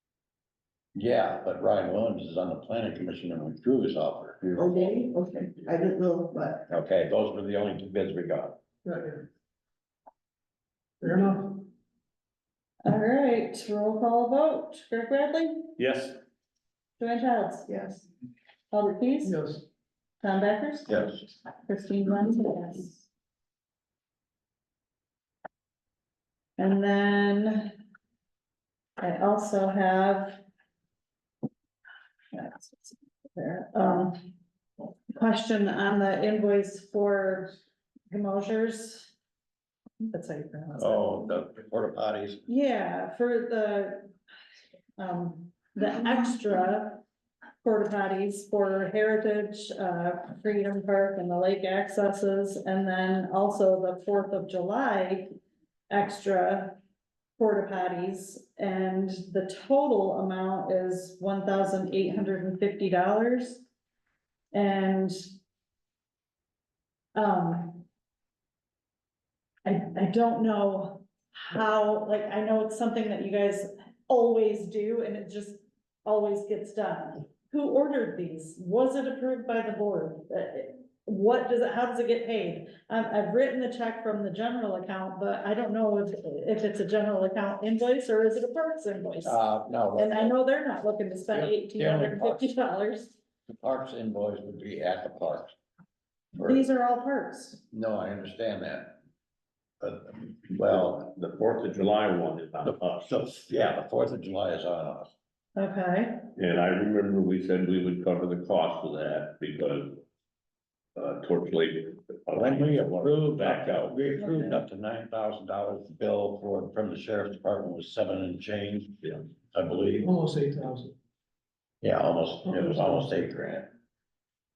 Yeah, but Ryan Williams is on the planning commission and withdrew his offer. Oh, did he? Okay, I didn't know, but Okay, those were the only two bids we got. Right here. Fair enough. All right, roll call vote. Greg Bradley, Yes. Joanne Childs, yes. Albert Keys, Yes. Tom Backers, Yes, Christine Glenn, yes. And then I also have that's what's there, um, question on the invoice for Gemosiers. That's how you pronounce it. oh, the porta potties, Yeah, for the, um, the extra porta potties for Heritage, uh, Freedom Park and the lake accesses, and then also the Fourth of July extra porta potties, and the total amount is one thousand eight hundred and fifty dollars. And um, I, I don't know how, like, I know it's something that you guys always do and it just always gets done. Who ordered these? Was it approved by the board? Uh, What does it, how does it get paid? I've, I've written the check from the general account, but I don't know if, if it's a general account invoice or is it a parks invoice? uh, no. And I know they're not looking to spend Yeah, eighteen the only hundred and fifty dollars. The parks invoice would be at the parks. Or- These are all parks. No, I understand that. But, well, The Fourth of July one is on us, so, yeah, the Fourth of July is on us. Okay, and I remember we said we would cover the cost of that because uh, torch lady. When we approved, Back out. we approved up to nine thousand dollars bill for, from the sheriff's department was seven and change. Yeah. I believe, Almost eight thousand. yeah, almost, it was almost eight grand.